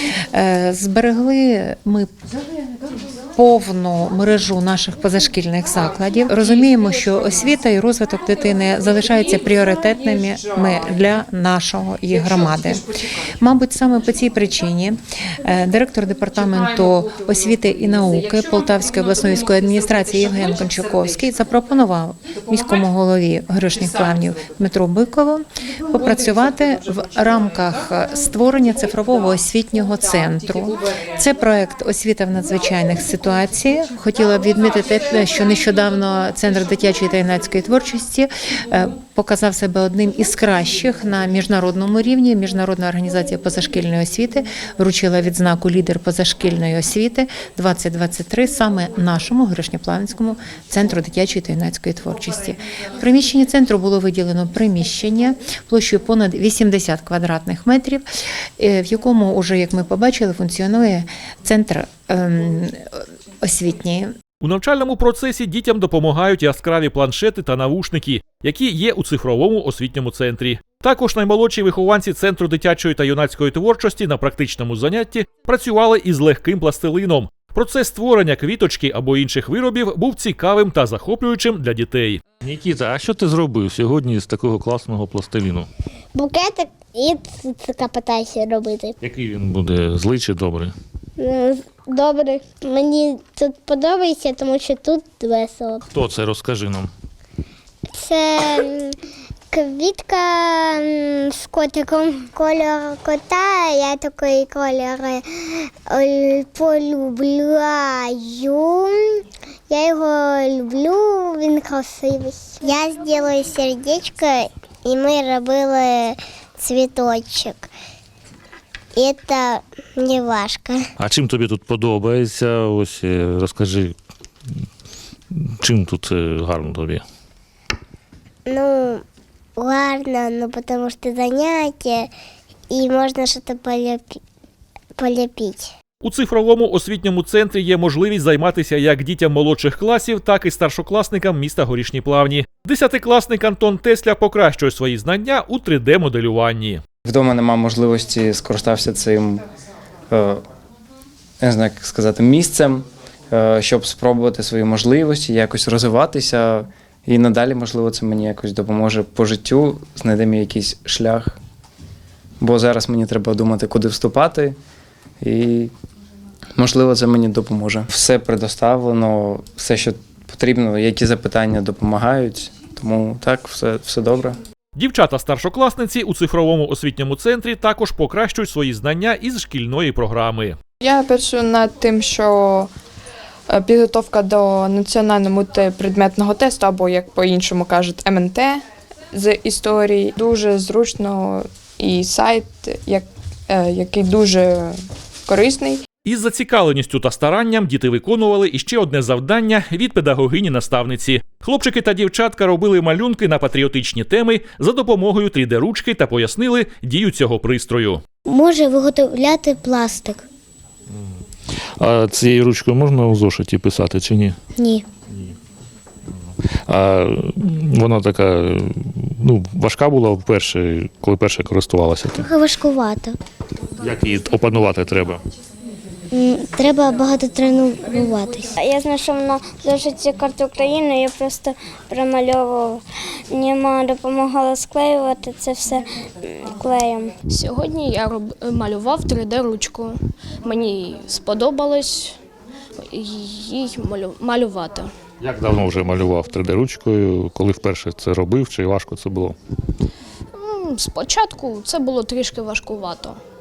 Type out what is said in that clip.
Е, Зберегли ми повну мережу наших позашкільних закладів. Розуміємо, що освіта і розвиток дитини залишаються пріоритетними для нашого її громади. Мабуть, саме по цій причині е, директор департаменту освіти і науки Полтавської обласної військової адміністрації Євген Кончаковський запропонував міському голові Гришніх плавнів Дмитру Бикову попрацювати в рамках створення цифрового освітнього центру. Це проект освіта в надзвичайних ситуаціях. Хотіла б відмітити, що нещодавно центр дитячої та юнацької творчості е, показав себе одним із кращих на міжнародному рівні. Міжнародна організація позашкільної освіти вручила відзнаку лідер позашкільної освіти 2023 саме нашому Гришньоплавницькому центру дитячої та юнацької творчості. В приміщенні центру було виділено приміщення площею понад 80 квадратних метрів, е, в якому уже, як ми побачили, функціонує центр ем, освітній. У навчальному процесі дітям допомагають яскраві планшети та навушники, які є у цифровому освітньому центрі. Також наймолодші вихованці центру дитячої та юнацької творчості на практичному занятті працювали із легким пластилином. Процес створення квіточки або інших виробів був цікавим та захоплюючим для дітей. Нікіта, а що ти зробив сьогодні з такого класного пластиліну? букетик і цицика питаюся робити. Який він буде злий чи добрий? Е, Добре, мені тут подобається, тому що тут весело. Хто це розкажи нам? Це квітка з котиком. Кольор кота, я такий кольор е, полюбляю. Я його люблю, він красивий. Я зробила сердечко і ми робили цвіточок. І це не важко. А чим тобі тут подобається? Ось е, розкажи, чим тут е, гарно тобі? Ну, гарно, ну потому что занятия, и можно что-то полепи- У цифровому освітньому центрі є можливість займатися як дітям молодших класів, так і старшокласникам міста Горішні Плавні. Десятикласник Антон Тесля покращує свої знання у 3D-моделюванні. Вдома нема можливості скористався цим, е, не знаю, як сказати, місцем, е, щоб спробувати свої можливості, якось розвиватися. І надалі, можливо, це мені якось допоможе по життю, знайде мій якийсь шлях. Бо зараз мені треба думати, куди вступати. І Можливо, це мені допоможе. Все предоставлено, все, що потрібно, які запитання допомагають. Тому так, все, все добре. Дівчата-старшокласниці у цифровому освітньому центрі також покращують свої знання із шкільної програми. Я працюю над тим, що е, підготовка до національного мультипредметного тесту, або як по-іншому кажуть, МНТ з історії. Дуже зручно і сайт, е, який дуже корисний. Із зацікавленістю та старанням діти виконували іще одне завдання від педагогині-наставниці. Хлопчики та дівчатка робили малюнки на патріотичні теми за допомогою 3D-ручки та пояснили дію цього пристрою. Може виготовляти пластик? А цією ручкою можна у зошиті писати чи ні? Ні. А вона така ну, важка була вперше, коли перше користувалася. важкувато. Як її опанувати треба? Треба багато тренуватися. Я знайшов на зошиті карту України, я просто промальовував. Мені мама допомагала склеювати це все клеєм. Сьогодні я роб... малював 3D-ручку. Мені сподобалось їй малю... малювати. Як давно вже малював 3D-ручкою, коли вперше це робив, чи важко це було? Спочатку це було трішки важкувато,